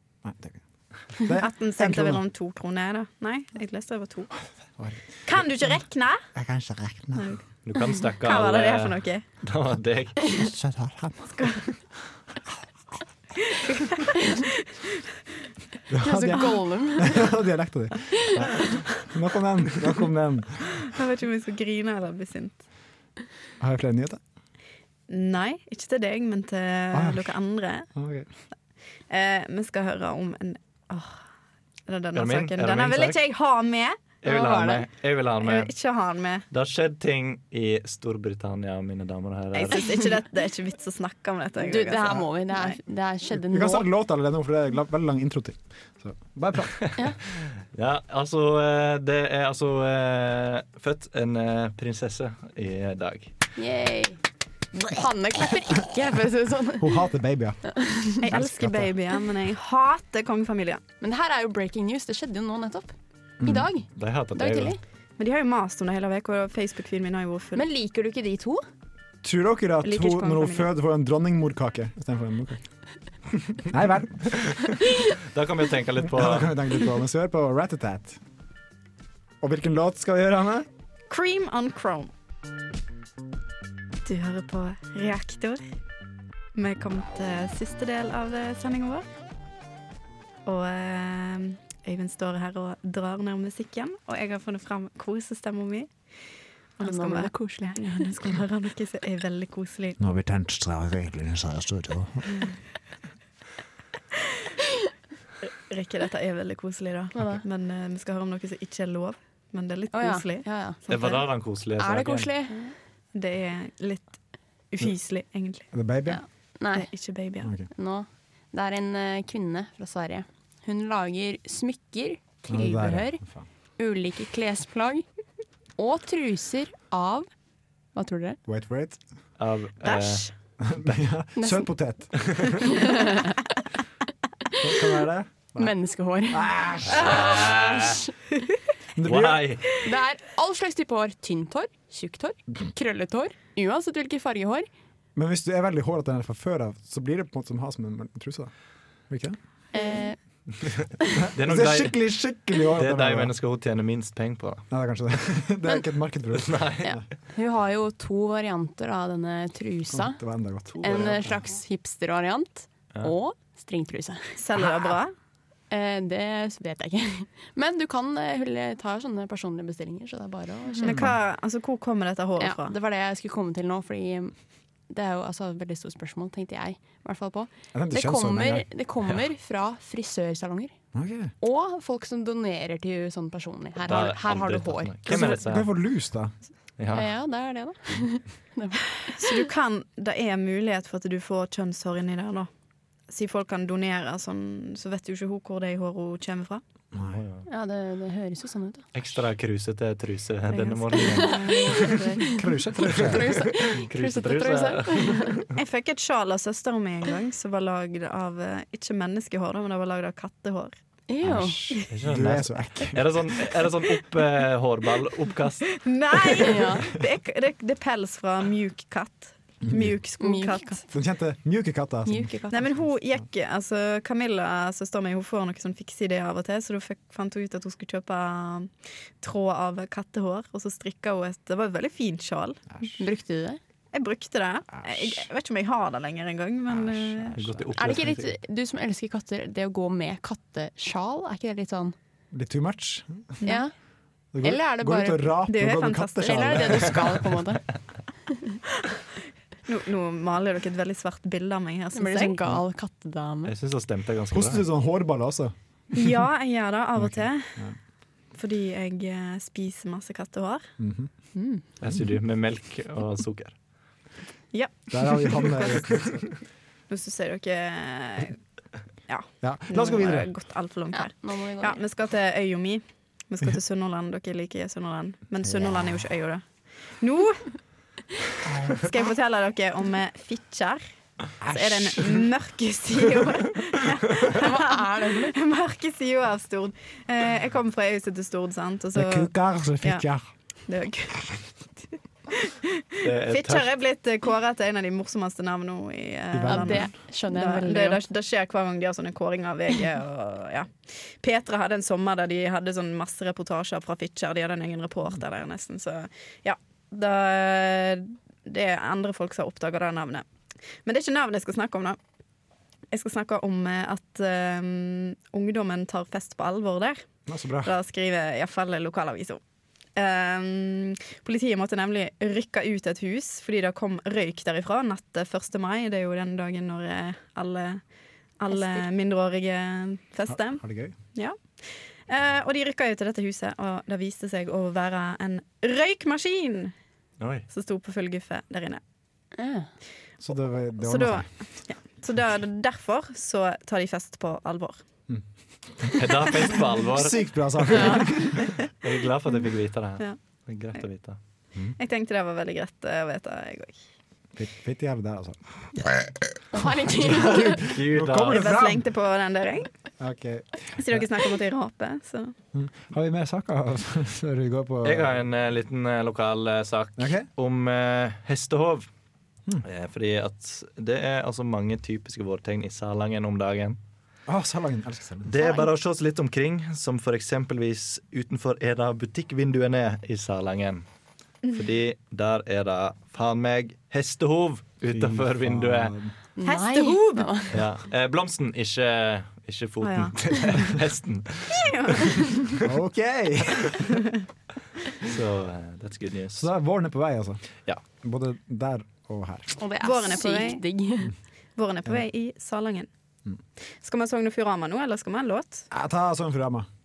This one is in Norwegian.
Nei, det er ikke det. er 18 en cent er krone. vel om to kroner, da. Nei, jeg leste det var to. Kan du ikke rekne? Jeg kan ikke regne. Du kan stakke Hva var det alle- det er Det var deg. Ja, Det er så Altså, dia- Gollum. ja, dialekta di. Ja. Nok om den. Nok om den. Jeg vet ikke om jeg skal grine eller bli sint. Har jeg flere nyheter? Nei, ikke til deg, men til Ah, ja. dere andre. Ah, ok. Eh, vi skal høre om en Åh, det er denne Er det min? Er saken. det Denne min vil sak? ikke jeg ha med. Jeg vil Hva ha var den det? med. Jeg vil ha den Jeg vil med. ikke ha den med. Det har skjedd ting i Storbritannia, mine damer og Jeg synes herrer. ikke det, det er ikke vits å snakke om dette. altså. Du, det her må vi. Det, er, det er skjedde Vi nå. kan starte låta allerede nå, for det er la- veldig lang intro til. Så, bare prat. Ja, altså eh, Det er altså eh, født en eh, prinsesse i dag. Yay. Hanne klapper ikke, for å si det sånn. Hun hater babyer. Jeg elsker babyer, men jeg hater kongefamilien. Men det her er jo breaking news. Det skjedde jo nå nettopp. Mm. I dag. De hater Dag babyer. tidlig. Men de har jo mast om det hele uka, og Facebook-feeden min har jo vært full. Men liker du ikke de to? Tror dere Jeg at liker ikke hun, når hun kongefamilien. føder, får en dronningmorkake istedenfor en morkake? Nei vel. Da kan vi jo tenke litt på Ja, da kan vi tenke litt på mens vi hører på Rat-a-tat. Og hvilken låt skal vi gjøre, Hanne? Cream on chrome. Du hører på Reaktor. Vi er kommet til siste del av sendinga vår. Og eh, Øyvind står her og drar ned musikken, og jeg har funnet fram kosestemma mi. Og Ja, nå blir det koselig her. Ja, nå skal vi høre noe som er veldig koselig. Nå har vi tent strøreglene som er i studio. Rikke, dette er veldig koselig, da. Hva Men eh, vi skal høre om noe som ikke er lov. Men det er litt Å ja. koselig. Ja, ja. Det var da den koselige Er det saken. koselig? Det er litt ufyselig, egentlig. Er det babyer? Nei. Det er ikke babyer. Nå. Det er en eh, kvinne fra Sverige. Hun lager smykker, Ja, det der, tilbehør, ja. Faen. ulike klesplagg og truser av Hva tror dere? Wait for it. Av Bæsj. Eh. ja. Sølvpotet. Hva er det? Menneskehår. Æsj! Det blir- Why? Det er all slags type hår. Tynt hår, tjukt hår, krøllet hår. Uansett hvilken farge hår. Men hvis du er veldig hårete der fra før av, så blir det på en måte som å ha som en truse. da. Blir ikke det? Eh, Det er, nok Det er de- skikkelig, skikkelig hårete. Det er der, de da. menneskene hun tjener minst penger på. Nei, det er kanskje det. Det er ikke et marked for det. hun har jo to varianter av denne trusa. Det var enda godt. En eh, slags hipstervariant Ja. og stringtruse. Selger det bra? Eh, det vet jeg ikke. Men du kan eh, hun tar sånne personlige bestillinger, så det er bare å Men hva, altså, hvor kommer dette håret Mm. ja, fra? Det var det jeg skulle komme til nå, fordi um, det er jo altså, et veldig stort spørsmål, tenkte jeg. I hvert fall på. Jeg tenkte Det sånn kjønnshår med en kommer, gang. det kommer fra frisørsalonger. Ok. Og folk som donerer til sånn personlig. Her, Det har har- jeg her har du aldri tatt hår. med. Hvem er disse her? Det er for lus, da. Ja. ja, det er det, da. Så du kan, det er mulighet for at du får kjønnshår inni der, da? Siden folk kan donere sånn, så vet jo ikke hun hvor det håret hun kommer fra. Ja, det, det høres jo sånn ut, da. Ekstra krusete truse denne ganske- morgenen. Kruse, truse. Kruse, truse. Jeg fikk et sjal av søsteren min en gang som var lagd av eh, ikke menneskehår, da, men det var lagd av kattehår. Du er så ekkel. Er det sånn, er det sånn opp eh, hårball, oppkast? Nei! Det, er, det, er, det er pels fra mjuk katt. Mjuk skogkatt. Den kjente mjuke katta. som- Nei, men hun gikk, altså Camilla, søsteren min, hun får noen sånn fikse ideer av og til, så da fikk, fant hun ut at hun skulle kjøpe um, tråd av kattehår, og så strikka hun et Det var et veldig fint sjal. Brukte du det? Jeg brukte det. Jeg, jeg vet ikke om jeg har det lenger engang, men eh, Er det ikke litt, Du som elsker katter, det å gå med kattesjal, er ikke det litt sånn Litt too much. Mm. Ja. Det går- Eller er det går bare ut og raper Det er og går med fantastisk. kattesjal. Eller er det det du skal, på en måte? nå, nå maler dere et veldig svart bilde av meg her, Det blir syns sånn jeg. gal kattedame. Jeg syns det stemte ganske Hostet bra. ut sånn hårballer også. Ja, jeg gjør det av og til. Ja. Fordi jeg eh, spiser masse kattehår. Mm. Jeg syr det med melk og sukker. Ja. Der har vi eh, Hanne. Nå syns jeg dere eh, Ja. Ja, la oss gå videre. Nå har det gått altfor langt her. Ja, vi skal til øya mi. Vi skal til Sunnhordland. Dere liker Sunnhordland. Men Sunnhordland er jo ikke øya, da. Nå skal jeg fortelle dere om eh, Fitjar. Så er det en mørke side Hva er det? Mørke sida av Stord. Eh, Jeg kommer fra øya som heter Stord, sant. Og så, Det er kukar som er Fitjar. Ja, det er kuk- Fitjar er blitt eh, kåret til en av de morsomste navnene nå i eh, I verden. Ja, landet. det skjønner jeg veldig det, det, godt. det skjer hver gang de har sånne kåringer av VG. Og, ja. Petra hadde en sommer der de hadde sånn masse reportasjer fra Fitjar. De hadde en egen reporter der nesten, så ja. Da, det er andre folk som har oppdaga det navnet. Men det er ikke navnet jeg skal snakke om, da. Jeg skal snakke om eh, at eh, ungdommen tar fest på alvor der. Ja, så bra. Da skriver iallfall lokalavisa. Um, politiet måtte nemlig rykke ut et hus fordi det kom røyk derifra natt til 1. mai. Det er jo den dagen når eh, alle, alle Fester. mindreårige fester. Har det gøy? Ja. Eh, og de rykka ut til dette huset, og det viste seg å være en røykmaskin Oi. som sto på full guffe der inne. Så det, var- det Så, ordnet da, seg. ja. så da, derfor så tar de fest på alvor. Det er fest på alvor. Sykt bra sak. Ja. Jeg er glad for at jeg fikk vite det. Ja. her. Det er greit å vite. Jeg tenkte det var veldig greit eh, å vite, jeg òg. Fitt- Fittejævel der, altså. Jeg Nå kommer det bare fram! slengte på den der, jeg. Ok. Siden dere snakker om at jeg raper, så Mm. Har vi mer saker før vi går på Jeg har en eh, liten eh, lokal eh, sak om eh, hestehov. Hmm. Eh, fordi at det er altså mange typiske vårtegn i Salangen om dagen. Å, Ah, Salangen. Elsker Salangen. Det er bare å se oss litt omkring, som for eksempelvis utenfor en av butikkvinduene i Salangen. Fordi der er det faen meg hestehov utenfor vinduet. Hestehov! Ja. Eh, blomsten, ikke, ikke foten. Å, Hesten. OK! Så eh, that's good news. Så da er våren er på vei, altså. Ja. Både der og her. Og det er Våren er på vei. sykt digg. Våren er på Ja. vei i Salangen. Mm. Skal vi ha Sogn og Fjordama nå, eller skal vi ha en låt? Jeg tar sånn for dama.